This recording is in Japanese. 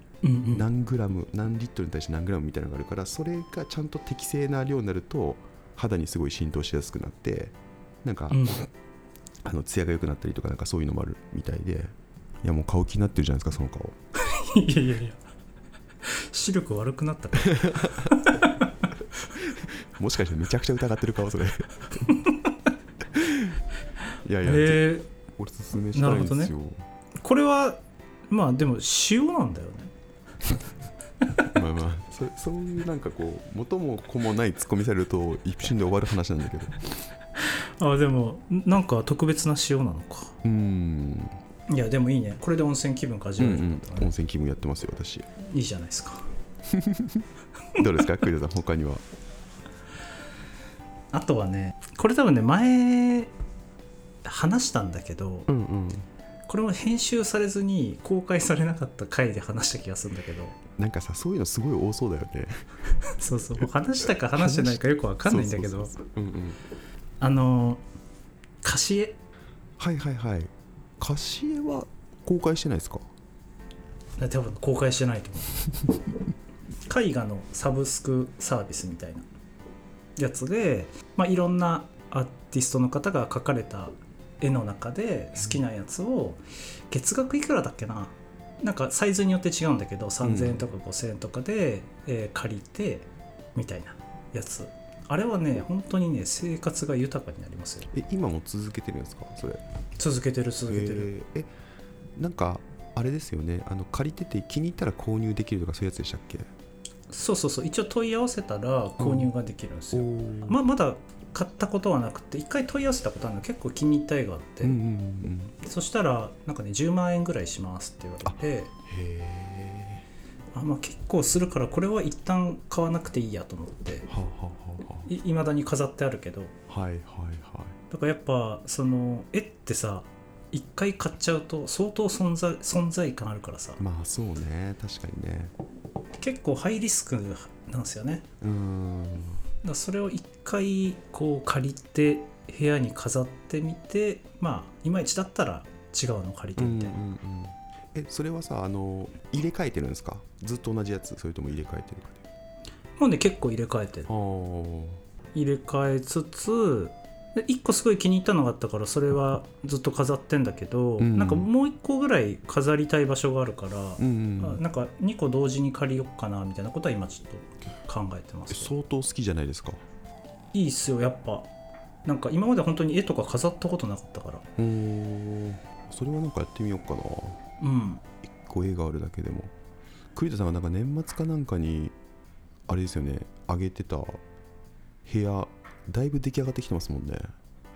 うんうん何グラム何リットルに対して何グラムみたいなのがあるからそれがちゃんと適正な量になると肌にすごい浸透しやすくなってなんか、うんあの艶が良くなったりとかなんかそういうのもあるみたいでいやもう顔気になってるじゃないですかその顔 いやいやいや視力悪くなったかもしかしてめちゃくちゃ疑ってる顔 それいやらいへや、えおすすめしたいんですよ、これはまあでも塩なんだよねまあまあ そそういうなんかこう元も子もないツッコミされると一瞬で終わる話なんだけどあでもなんか特別な塩なのかうーんいやでもいいねこれで温泉気分が味うんわうえるんんだ、温泉気分やってますよ私いいじゃないですかどうですか栗田さん他にはあとはねこれ多分ね前話したんだけどうんうんこれも編集されずに公開されなかった回で話した気がするんだけ どなんかさそういうのすごい多そうだよねそうそう話したか話してないかよくわかんないんだけそうどそうそうそううんうんあの菓子絵はいはいはいカシエは公開してないですか多分公開してないと思う絵画のサブスクサービスみたいなやつで、まあ、いろんなアーティストの方が描かれた絵の中で好きなやつを月額いくらだっけななんかサイズによって違うんだけど3000円とか5000円とかで、えー借りてみたいなやつあれはね本当にね生活が豊かになりますよえ今も続けてるんですかそれ続けてる続けてる、えーえなんかあれですよねあの借りてて気に入ったら購入できるとかそういうやつでしたっけそうそうそう一応問い合わせたら購入ができるんですよ、ーままだ買ったことはなくて一回問い合わせたことあるの結構気に入った絵があって、うんうんうんうんそしたらなんかね10万円ぐらいしますって言われてへえあ、まあ、結構するからこれは一旦買わなくていいやと思ってはあはあはいまだに飾ってあるけどあはあはいはいはだからやっぱその絵ってさ一回買っちゃうと相当存在存在感あるからさいまあそうね確かにね結構ハイリスクなんですよねうーんだからそれを一回こう借りて部屋に飾ってみてまあいまいちだったら違うの借りてうんうんみうて、んえそれはさあの入れ替えてるんですかずっと同じやつそれとも入れ替えてるかでもうね結構入れ替えてるあー入れ替えつつで1個すごい気に入ったのがあったからそれはずっと飾ってんだけど、うんなんかもう1個ぐらい飾りたい場所があるから、うんうんあなんか2個同時に借りよっかなみたいなことは今ちょっと考えてまえす相当好きじゃないですかいいっすよやっぱなんか今まで本当に絵とか飾ったことなかったからおーそれはなんかやってみようかなうん一個絵があるだけでも栗田さんがなんか年末かなんかにあれですよね上げてた部屋だいぶ出来上がってきてますもんね